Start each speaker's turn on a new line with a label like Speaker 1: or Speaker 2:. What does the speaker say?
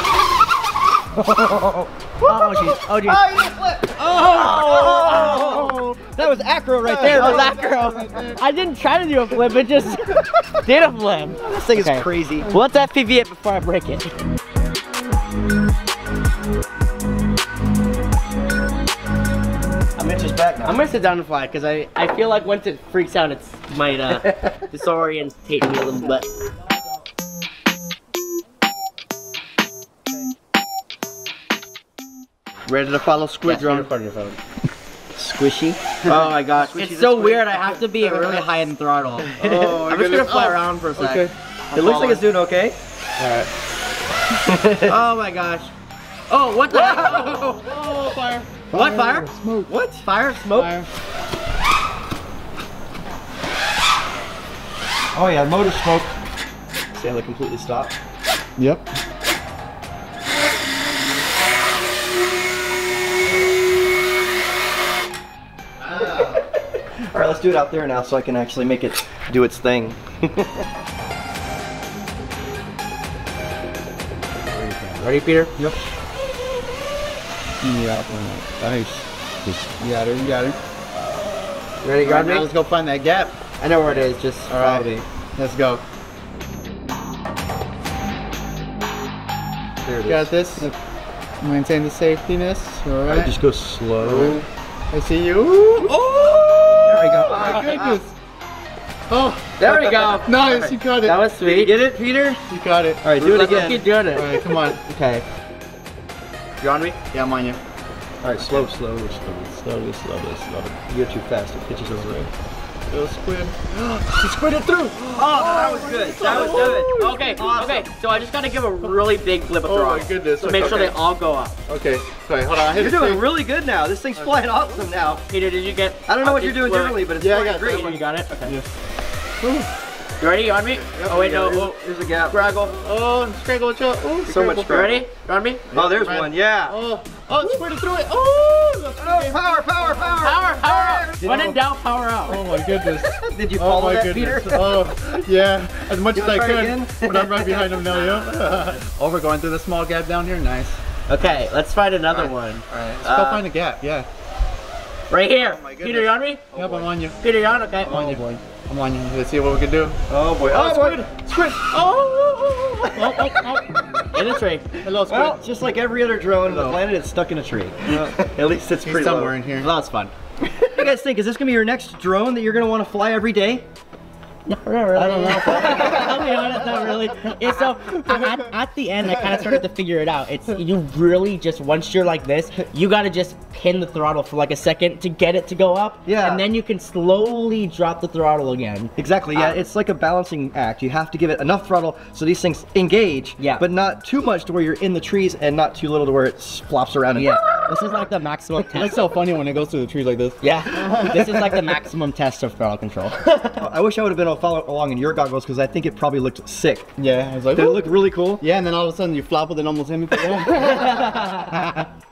Speaker 1: Oh jeez, oh jeez. Oh, that was acro right there.
Speaker 2: That was acro. I didn't try to do a flip. It just did a flip.
Speaker 1: This thing
Speaker 2: Okay.
Speaker 1: is crazy.
Speaker 2: Well, let's FPV it before I break it.
Speaker 1: I'm inches back now.
Speaker 2: I'm gonna sit down and fly because I, I feel like once it freaks out, it's might uh, disorientate me a little bit.
Speaker 3: Ready to follow Squid
Speaker 2: Yes,
Speaker 3: Drone?
Speaker 2: you're your phone.
Speaker 1: Squishy.
Speaker 3: Oh my gosh.
Speaker 2: It's so weird. I have to be really high in throttle.
Speaker 3: Oh,
Speaker 2: I'm just gonna fly
Speaker 3: Oh,
Speaker 2: around for a sec.
Speaker 3: Okay.
Speaker 1: It looks like it's doing okay.
Speaker 3: Alright.
Speaker 2: Oh my gosh. Oh, what the? oh, oh, fire. What fire?
Speaker 3: Smoke.
Speaker 1: What?
Speaker 2: Fire? Smoke?
Speaker 3: Fire.
Speaker 1: Oh yeah, motor smoke. See how they completely stopped?
Speaker 3: Yep.
Speaker 1: Let's do it out there now so I can actually make it do its thing.
Speaker 2: Ready, Peter?
Speaker 3: Yep. Yeah. Nice. You got it. You got it.
Speaker 2: You ready, grab
Speaker 3: now
Speaker 2: me?
Speaker 3: let's go find that gap.
Speaker 2: I know where it is. Just
Speaker 3: All
Speaker 2: follow me.
Speaker 3: Let's go.
Speaker 1: There it is.
Speaker 3: Got this. Maintain the safetyness. All
Speaker 1: All right,
Speaker 3: right.
Speaker 1: just go slow.
Speaker 3: I see you.
Speaker 1: Oh! There we go.
Speaker 3: Oh my goodness. Oh,
Speaker 2: There we go.
Speaker 3: nice. You got it.
Speaker 2: That was sweet.
Speaker 1: Get it, Peter?
Speaker 3: You got it.
Speaker 1: All right, do it
Speaker 2: Let's
Speaker 1: again.
Speaker 2: keep doing it.
Speaker 3: right, come on.
Speaker 2: Okay.
Speaker 3: You on me? Yeah, I'm on you.
Speaker 1: All right, slow, slow, slow, slowly, slowly, slowly. You're too fast, it pitches over
Speaker 3: Little squid.
Speaker 1: She through. Oh, that was good. That was good.
Speaker 2: Okay,
Speaker 1: Awesome.
Speaker 2: okay, so I just gotta give a really big flip of
Speaker 3: Oh my goodness,
Speaker 2: So make sure
Speaker 3: okay.
Speaker 2: they all go up.
Speaker 3: Okay, okay, hold on.
Speaker 1: You're doing
Speaker 3: stick.
Speaker 1: really good now. This thing's flying awesome now.
Speaker 2: Peter, did you get?
Speaker 1: I don't know what you're doing differently, but it's
Speaker 3: Yeah,
Speaker 1: flying great.
Speaker 2: You got it? Okay.
Speaker 3: Yeah.
Speaker 2: You ready? You on me? oh wait, no.
Speaker 1: There's,
Speaker 2: Oh,
Speaker 1: there's a gap.
Speaker 2: Graggle.
Speaker 3: Oh, Scraggle, watch out. Oh,
Speaker 1: So much
Speaker 3: Scraggle.
Speaker 2: Ready? You on me?
Speaker 1: Oh, there's
Speaker 3: Right.
Speaker 1: one. Yeah.
Speaker 3: Oh, oh, it squirted through it. Oh,
Speaker 1: Oh, power, power, power.
Speaker 2: Power, power up. When in doubt, power out.
Speaker 3: Oh my goodness.
Speaker 1: Did you
Speaker 3: Oh my
Speaker 1: that,
Speaker 3: goodness.
Speaker 1: Peter?
Speaker 3: Oh, yeah. As much as I
Speaker 1: wanna try it
Speaker 3: could.
Speaker 1: again?
Speaker 3: But I'm right behind him now, yeah. oh, we're going through the small gap down here. Nice.
Speaker 2: Okay, let's find another
Speaker 3: Alright.
Speaker 2: one.
Speaker 3: All right, let's
Speaker 2: Uh,
Speaker 3: go find a gap. Yeah.
Speaker 2: Right here.
Speaker 3: my
Speaker 2: Peter,
Speaker 3: goodness.
Speaker 2: you on me?
Speaker 3: yep, I'm on you.
Speaker 2: Peter, you on? Okay.
Speaker 3: I'm on you, boy. I'm on. Let's see what we can do.
Speaker 1: Oh boy.
Speaker 3: Oh,
Speaker 1: Oh,
Speaker 3: squid.
Speaker 1: boy.
Speaker 3: Squid. Oh, oh, oh,
Speaker 2: Oh. In the tree.
Speaker 3: Hello, squid.
Speaker 1: Well, just like every other drone, the
Speaker 3: Hello.
Speaker 1: planet is stuck in a tree. Yeah. At least it's
Speaker 3: He's
Speaker 1: pretty
Speaker 3: somewhere
Speaker 1: low.
Speaker 3: in here.
Speaker 2: Well, that's fun.
Speaker 1: What do you guys think? Is this gonna be your next drone that you're gonna want to fly every day?
Speaker 2: No, not really. I don't know. Be honest, not really. So at, at the end, I kind of started to figure it out. It's you really just once you're like this, you gotta just pin the throttle for like a second to get it to go up.
Speaker 1: Yeah.
Speaker 2: And then you can slowly drop the throttle again.
Speaker 1: Exactly, yeah.
Speaker 2: Uh,
Speaker 1: it's like a balancing act. You have to give it enough throttle so these things engage,
Speaker 2: Yeah.
Speaker 1: but not too much to where you're in the trees and not too little to where it flops around.
Speaker 2: Yeah. This is like the maximum
Speaker 3: It's
Speaker 2: test.
Speaker 3: so funny when it goes through the trees like this.
Speaker 2: Yeah. This is like the maximum test of throttle control.
Speaker 1: I wish I would have been able to follow along in your goggles because I think it probably looked sick.
Speaker 3: Yeah, I was like,
Speaker 1: Did it look really cool?
Speaker 3: yeah, and then all of a sudden you flop it and almost hit me. Yeah.